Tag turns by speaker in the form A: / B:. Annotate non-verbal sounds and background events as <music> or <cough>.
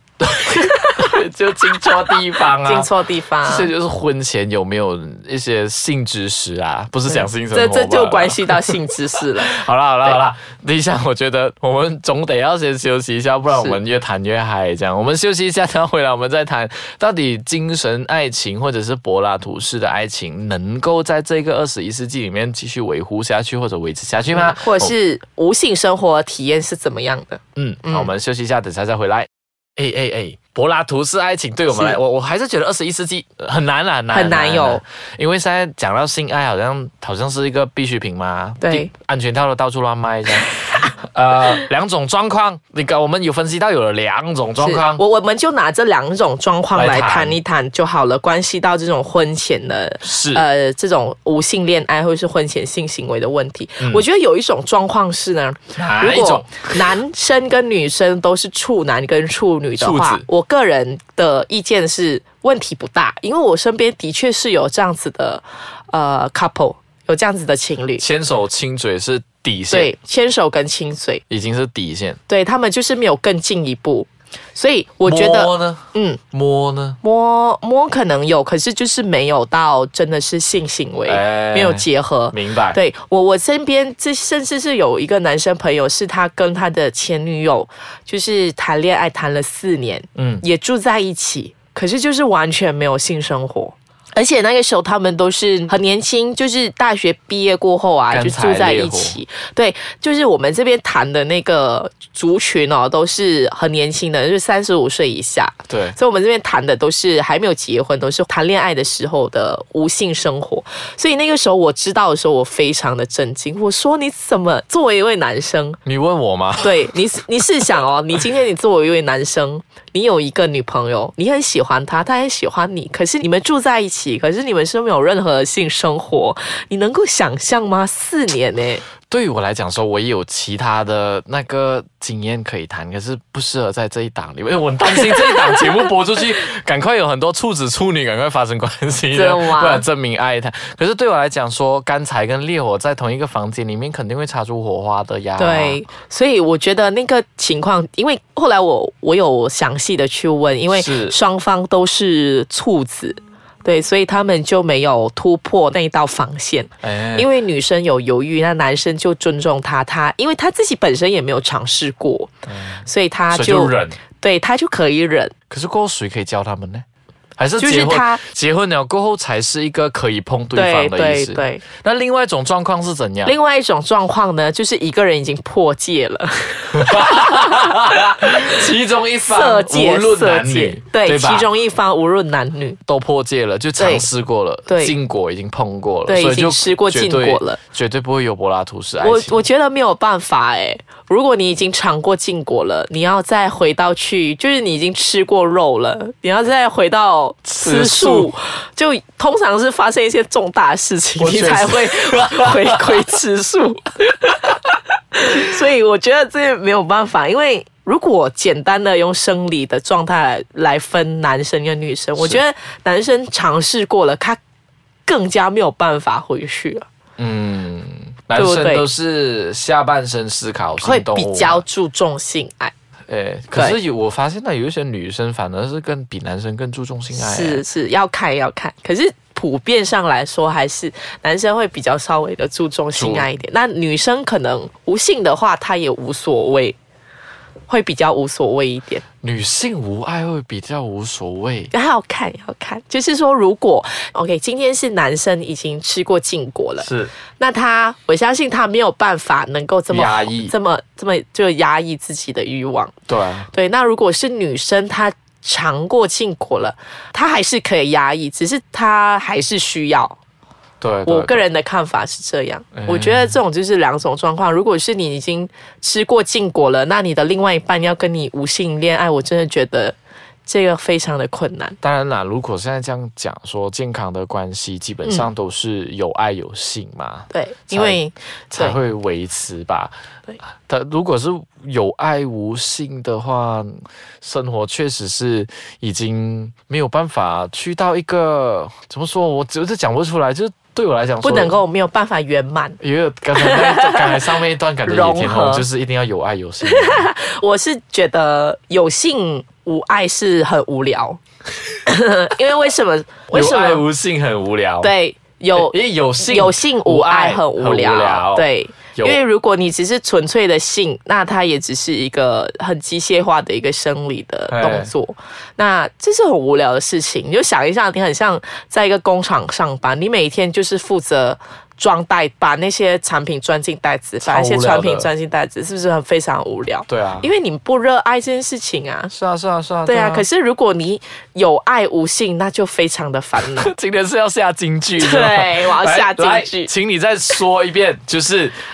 A: <laughs> 就进错地方啊，
B: 进错地方
A: 这。些就是婚前有没有一些性知识啊？不是讲性生活吧，
B: 这这就关系到性知识
A: <laughs>
B: 了。
A: 好啦好啦好啦，等一下，我觉得我们总得要先休息一下，不然我们越谈越嗨。这样，我们休息一下，等回来我们再谈到底精神爱情或者是柏拉图式的爱情，能够在这个二十一世纪里面继续维护下去或者维持下去吗？
B: 嗯或者是无性生活体验是怎么样的？
A: 嗯，那我们休息一下，等下再回来。哎哎哎，柏拉图式爱情对我们来，我我还是觉得二十一世纪呃很难啦，很难啊
B: 很难有，
A: 因为现在讲到性爱，好像好像是一个必需品嘛，
B: 对
A: 就，安全套都到处乱卖这样。 <laughs> 呃，两种状况，那个我们有分析到有了两种状
B: 是
A: 况，
B: 我我们就拿这两种状况
A: 来
B: 来
A: 谈
B: 谈一谈就好了，关系到这种婚前的。
A: 是
B: 呃，这种无性恋爱或者是婚前性行为的问题，我觉得有一种状况是呢，
A: 嗯哪一
B: 如
A: 种
B: 果男生跟女生都是处男跟处女的
A: 处
B: 话
A: 子，
B: 我个人的意见是问题不大，因为我身边的确是有这样子的呃 couple，有这样子的情侣，
A: 牵手亲嘴是底线
B: 对，，牵手跟亲嘴，
A: 已经是底线。
B: 对他们就是没有更进一步，所以我觉得
A: 摸呢，
B: 嗯，
A: 摸呢，
B: 摸摸可能有，可是就是没有到真的是性行为，
A: 哎
B: 没有结合。
A: 明白？，
B: 对我，我身边这甚至是有一个男生朋友，是他跟他的前女友就是谈恋爱谈了四年，
A: 嗯，
B: 也住在一起，可是就是完全没有性生活。而且那个时候他们都是很年轻，就是大学毕业过后啊，
A: 干
B: 就
A: 柴
B: 住在
A: 烈火
B: 一起。对，就是我们这边谈的那个族群哦，都是很年轻的，就是三十五岁以下。
A: 对，
B: 所以我们这边谈的都是还没有结婚，都是谈恋爱的时候的无性生活。所以那个时候我知道的时候，我非常的震惊。我说你怎么作为一位男生，
A: 你问我吗？
B: 对你是你是想哦，你今天你作为一位男生，你有一个女朋友，你很喜欢她，她很喜欢你，可是你们住在一起，可是你们是没有任何性生活，你能够想象吗？四年欸呢、
A: 对于我来讲说，我也有其他的那个经验可以谈，可是不适合在这一档里面。因为我很担心这一档节目播出去，赶快有很多处子处女赶快发生关系，
B: <laughs> 真的吗
A: 不然证明爱他。可是对我来讲说，干柴跟烈火在同一个房间里面，肯定会擦出火花的呀。
B: 对，，所以我觉得那个情况，因为后来我我有详细的去问，因为
A: 是
B: 双方都是处子，对，所以他们就没有突破那一道防线。
A: 哎，
B: 因
A: 为
B: 为女生有犹豫，那男生就尊重她，她因为她自己本身也没有尝试过，所以她
A: 嗯所以
B: 就
A: 就忍。
B: 对她就可以忍。
A: 可是过后谁可以教他们呢？还是
B: 就是
A: 结婚
B: 他
A: 结婚了过后才是一个可以碰对
B: 对
A: 方的意
B: 对
A: 思。
B: 对。
A: 那另外一种状况是怎样？
B: 另外一种状况呢，就是一个人已经破戒了，
A: 其中一方
B: 色
A: 无
B: 戒
A: 论
B: 色
A: 男
B: 戒
A: 女，，
B: 对，
A: 吧
B: 其中一方无论男女。
A: 都破戒了，就尝试过了，
B: 对对
A: 禁果已经碰过了，
B: 对
A: 所以就
B: 已经吃过禁果了
A: 绝对，绝对不会有柏拉图式爱
B: 我
A: 情。
B: 我觉得没有办法哎、如果你已经尝过禁果了，你要再回到去，就是你已经吃过肉了，你要再回到吃
A: 吃素
B: 素，就通常是发生一些重大的事情，
A: 我
B: 你
A: 确实
B: 才会 <laughs> 回归吃素。 <laughs> 所以我觉得这没有办法，因为如果简单的用生理的状态来分男生跟女生，我
A: 是
B: 觉得男生尝试过了，他更加没有办法回去了。
A: 嗯，男
B: 对不
A: 生
B: 对
A: 都是下半身思考
B: 会
A: 性动物嘛，
B: 比较注重性爱，
A: 诶。可是有我发现到有一些女生反而是更比男生更注重性爱，
B: 是是要看要看。可是普遍上来说，还是男生会比较稍微的注重性爱一点。那女生可能无性的话，她也无所谓，会比较无所谓一点。
A: 女性无爱会比较无所谓。
B: 要看要看，就是说，如果 OK，今天是男生已经吃过禁果了，
A: 是
B: 那他我相信他没有办法能够这么
A: 压抑
B: 这么这么就压抑自己的欲望。
A: 对啊，
B: 对，那如果是女生，她尝过禁果了，她还是可以压抑，只是她还是需要。
A: 对，啊对哎
B: 我个人的看法是这样，我觉得这种就是两种状况。如果是你已经吃过禁果了，那你的另外一半要跟你无性恋爱，我真的觉得这个非常的困难。
A: 当然啦，如果现在这样讲说，健康的关系基本
B: 嗯
A: 上都是有爱有性嘛，
B: 对，因为
A: 才
B: 对
A: 会维持吧。
B: 对，
A: 但如果是有爱无性的话，生活确实是已经没有办法去到一个怎么说，我只是讲不出来，就是对我来讲
B: 不能
A: 说。
B: 够没有办法圆满。
A: 因为刚才那刚才上面一段感觉也挺
B: 融
A: 好，
B: 合
A: 就是一定要有爱有性。
B: 我是觉得有性无爱是很无聊， <laughs> 因为为什么？ <laughs> 为
A: 有
B: 什
A: 爱
B: 么？
A: 无性很无聊。，
B: 对，有
A: 因为有性
B: 有性无爱很无聊，
A: 很无聊
B: 对。
A: 有
B: 因为如果你只是纯粹的性，那它也只是一个很机械化的一个生理的动作，那这是很无聊的事情。你就想一下，你很像在一个工厂上班，你每天就是负责装袋，把那些产品装进袋子，把那些
A: 超无聊
B: 产
A: 的
B: 品装进袋子，是不是很非常无聊？
A: 对啊
B: 因为你不热爱这件事情啊。
A: 是啊是啊是啊。
B: 对啊，可是如果你有爱无性，那就非常的烦恼。
A: 今天是要下京剧的，
B: 对我要
A: <laughs> 来
B: 下京
A: 来
B: 剧
A: 请你再说一遍，就是